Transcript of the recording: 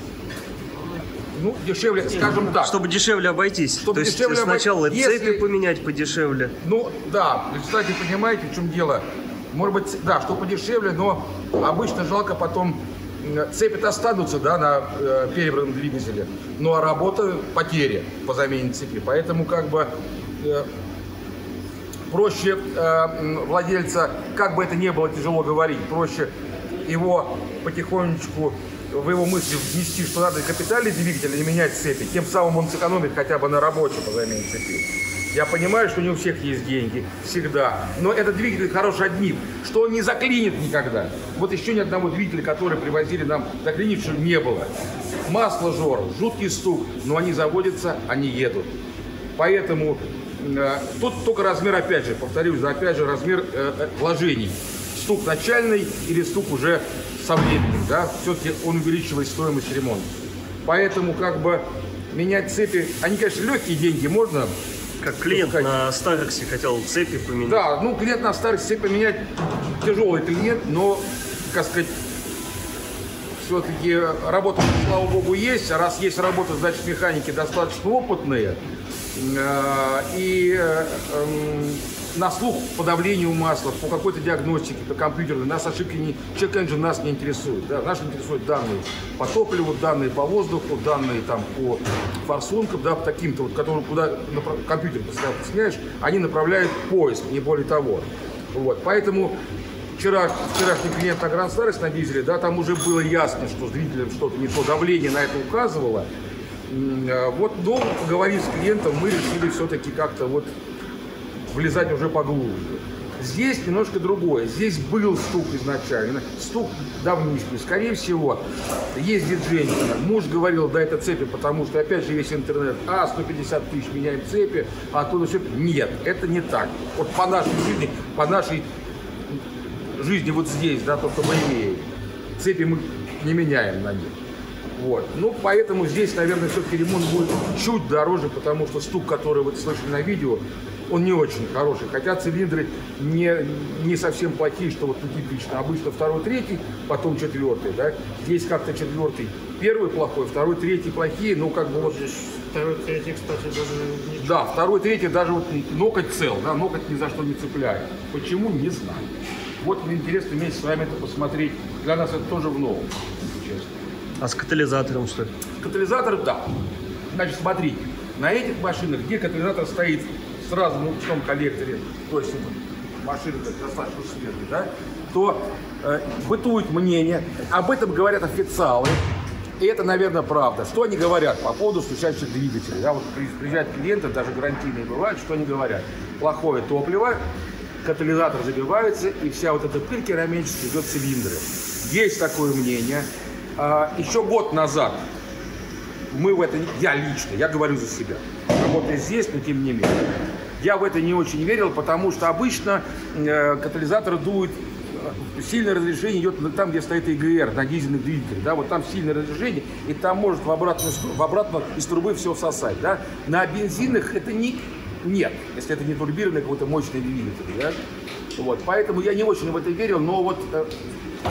ну, дешевле, скажем так. Чтобы дешевле обойтись. Чтобы То есть дешевле сначала обойтись. Если- цепи поменять подешевле. Ну, да, кстати, понимаете, в чем дело? Может быть, да, что подешевле, но обычно жалко потом м, цепи останутся, да, на э, перебранном двигателе. Ну, а работа потери по замене цепи. Поэтому, как бы, э, проще э, владельца, как бы это ни было тяжело говорить, проще его потихонечку в его мысли внести, что надо капитальный двигатель и менять цепи, тем самым он сэкономит хотя бы на работе по замене цепи. Я понимаю, что не у всех есть деньги, всегда. Но этот двигатель хорош одним, что он не заклинит никогда. Вот еще ни одного двигателя, который привозили нам, заклинившего не было. Масло жор, жуткий стук, но они заводятся, они едут. Поэтому э, тут только размер, опять же, повторюсь, опять же, размер э, э, вложений. Стук начальный или стук уже со временем, да, все-таки он увеличивает стоимость ремонта. Поэтому как бы менять цепи, они, конечно, легкие деньги, можно Как клиент на Старексе хотел цепи поменять. да, ну клиент на старых себе поменять тяжелый клиент, но, как сказать, все-таки работа, слава богу, есть. А раз есть работа, значит механики достаточно опытные. Э, И э, эм, на слух по давлению масла, по какой-то диагностике, по компьютерной, нас ошибки не... Check engine нас не интересует. Да? Нас интересуют данные по топливу, данные по воздуху, данные там по форсункам, да, по таким-то, вот, которые куда компьютер постоянно сменяешь, они направляют поиск, не более того. Вот. Поэтому вчера, вчерашний клиент на Гранд Старость на дизеле, да, там уже было ясно, что с двигателем что-то не то, давление на это указывало. Э, Вот, но поговорив с клиентом, мы решили все-таки как-то вот влезать уже поглубже. Здесь немножко другое. Здесь был стук изначально, стук давнишний. Скорее всего, ездит женщина. Муж говорил, да это цепи, потому что опять же весь интернет. А, 150 тысяч меняем цепи, а оттуда все. Нет, это не так. Вот по нашей жизни, по нашей жизни вот здесь, да, то, что мы имеем. Цепи мы не меняем на них. Вот. Ну, поэтому здесь, наверное, все-таки ремонт будет чуть дороже, потому что стук, который вы слышали на видео, он не очень хороший. Хотя цилиндры не, не совсем плохие, что вот типично. Обычно второй, третий, потом четвертый, да. Здесь как-то четвертый первый плохой, второй, третий плохие, ну, как бы вот Второй, третий, кстати, даже не... да, второй, третий, даже вот ноготь цел, да, ноготь ни за что не цепляет. Почему, не знаю. Вот мне интересно вместе с вами это посмотреть. Для нас это тоже в новом, честно. А с катализатором что ли? Катализатор, да. Значит, смотрите, на этих машинах, где катализатор стоит сразу на ручном коллекторе, то есть это машина достаточно свежая, да, то э, бытует мнение, об этом говорят официалы, и это, наверное, правда. Что они говорят по поводу стучащих двигателей? Да, вот при- приезжают клиенты, даже гарантийные бывают, что они говорят? Плохое топливо, катализатор забивается, и вся вот эта пыль керамическая идет в цилиндры. Есть такое мнение. А, еще год назад мы в это, я лично, я говорю за себя, работая здесь, но тем не менее, я в это не очень верил, потому что обычно э, катализатор дует, э, сильное разрешение идет там, где стоит ИГР, на дизельных двигателях, да, вот там сильное разрешение, и там может в обратную, в обратно из трубы все всосать, да. На бензинах это не, нет, если это не турбированный какой-то мощный двигатель, да. Вот, поэтому я не очень в это верил, но вот э,